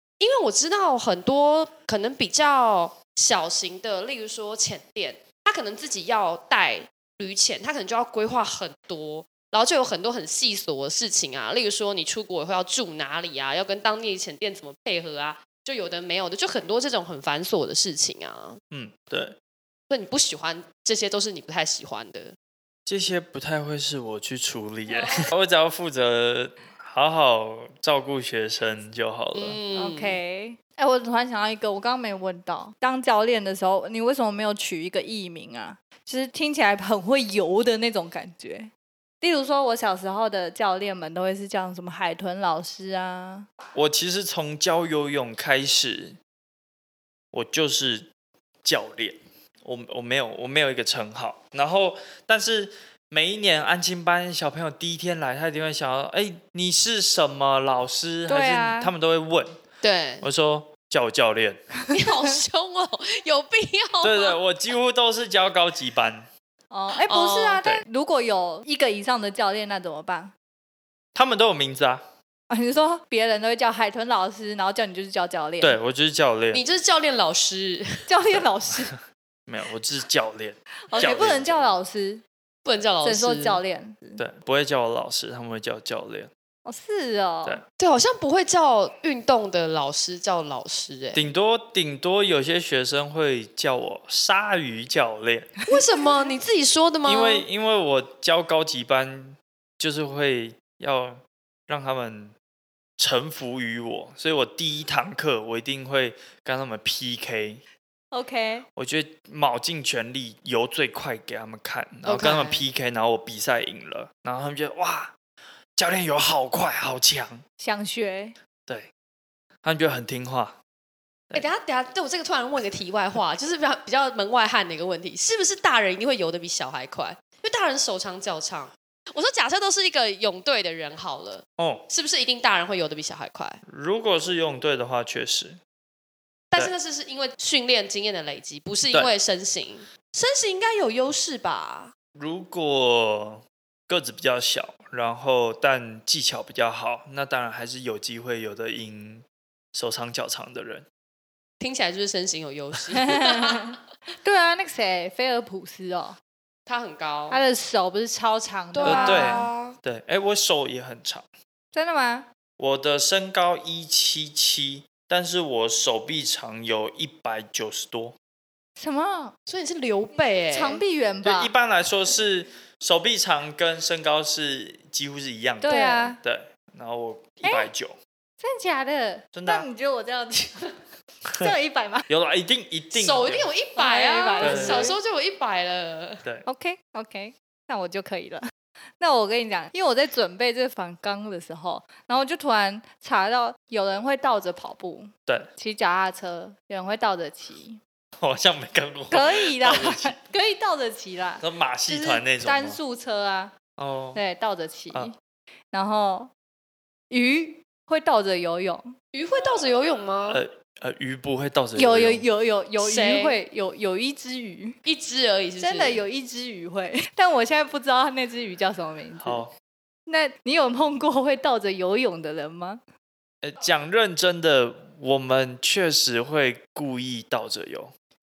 因为我知道很多可能比较小型的，例如说潜店，他可能自己要带旅潜，他可能就要规划很多，然后就有很多很细琐的事情啊，例如说你出国以后要住哪里啊，要跟当地潜店怎么配合啊，就有的没有的，就很多这种很繁琐的事情啊。嗯，对，所以你不喜欢这些，都是你不太喜欢的。这些不太会是我去处理耶， 我只要负责好好照顾学生就好了。嗯 OK，哎、我突然想到一个，我刚刚没问到，当教练的时候，你为什么没有取一个艺名啊？就是听起来很会游的那种感觉。例如说，我小时候的教练们都会是叫什么海豚老师啊，我其实从教游泳开始，我就是教练，我我没有我没有一个称号。然后，但是每一年安亲班小朋友第一天来，他一定会想要，哎、你是什么老师？对还啊是他们都会问。对，我说叫我教练。 你好凶哦，有必要吗？对 对，我几乎都是教高级班。哦，哎、不是啊，哦但如果有一个以上的教练，那怎么办？他们都有名字啊，啊，你说别人都会叫海豚老师，然后叫你就是叫教练，对，我就是教练。你就是教练老师。 教练老师，没有，我只是教练。哦，教你不练能叫老师，不能叫老只师，能说教练。嗯对，不会叫我老师，他们会叫教练。哦，是哦，对对，好像不会叫运动的老师叫老师、哎，顶多顶多有些学生会叫我鲨鱼教练，为什么你自己说的吗？因为因为我教高级班就是会要让他们臣服于我，所以我第一堂课我一定会跟他们 PK， OK，我觉得卯尽全力游最快给他们看，然后跟他们 OK PK，然后我比赛赢了，然后他们觉得哇，教练游好快好强，想学他们觉得很听话。哎、等一下等一下，对我这个突然问个题外话，就是比较比较门外汉的一个问题，是不是大人一定会游得比小孩快？因为大人手长脚长。我说假设都是一个泳队的人好了，哦，是不是一定大人会游得比小孩快？如果是游泳队的话，确实但是那是是因为训练经验的累积，不是因对为身形，身形应该有优势吧？如果个子比较小，然后但技巧比较好，那当然还是有机会有的赢手长脚长的人。听起来就是身形有优 势， 对啊，那个谁，菲尔普斯哦，他很高，他的手不是超长的对吗？啊，呃对，哎、我手也很长，真的吗？我的身高一七七，但是我手臂长有一百九十多。什么所以你是刘备哎、长臂猿就吧一？般来说是手臂长跟身高是几乎是一样的。对啊，对然后我一哎百九，真的假的？真的啊那你觉得我这样子 这样有一百吗有了，一定一定手有一定有一百啊，对对对小时候就有一百了。对， ？OK OK，那我就可以了。那我跟你讲，因为我在准备这反纲的时候，然后我就突然查到有人会倒着跑步，对，骑脚踏车，有人会倒着骑，我好像没看过。可以啦倒 着骑，可以倒着骑啦，那马就戏是团那种吗单速车啊，哦，对，倒着骑啊，然后鱼会倒着游泳，鱼会倒着游泳吗？呃呃，鱼不会倒着有有游有泳，有有谁鱼会有有一只鱼，一只而已是不是，真的有一只鱼会， 但我现在不知道那只鱼叫什么名字。好，那你有碰过会倒着游泳的人吗？呃，讲认真的，我们确实会故意倒着游，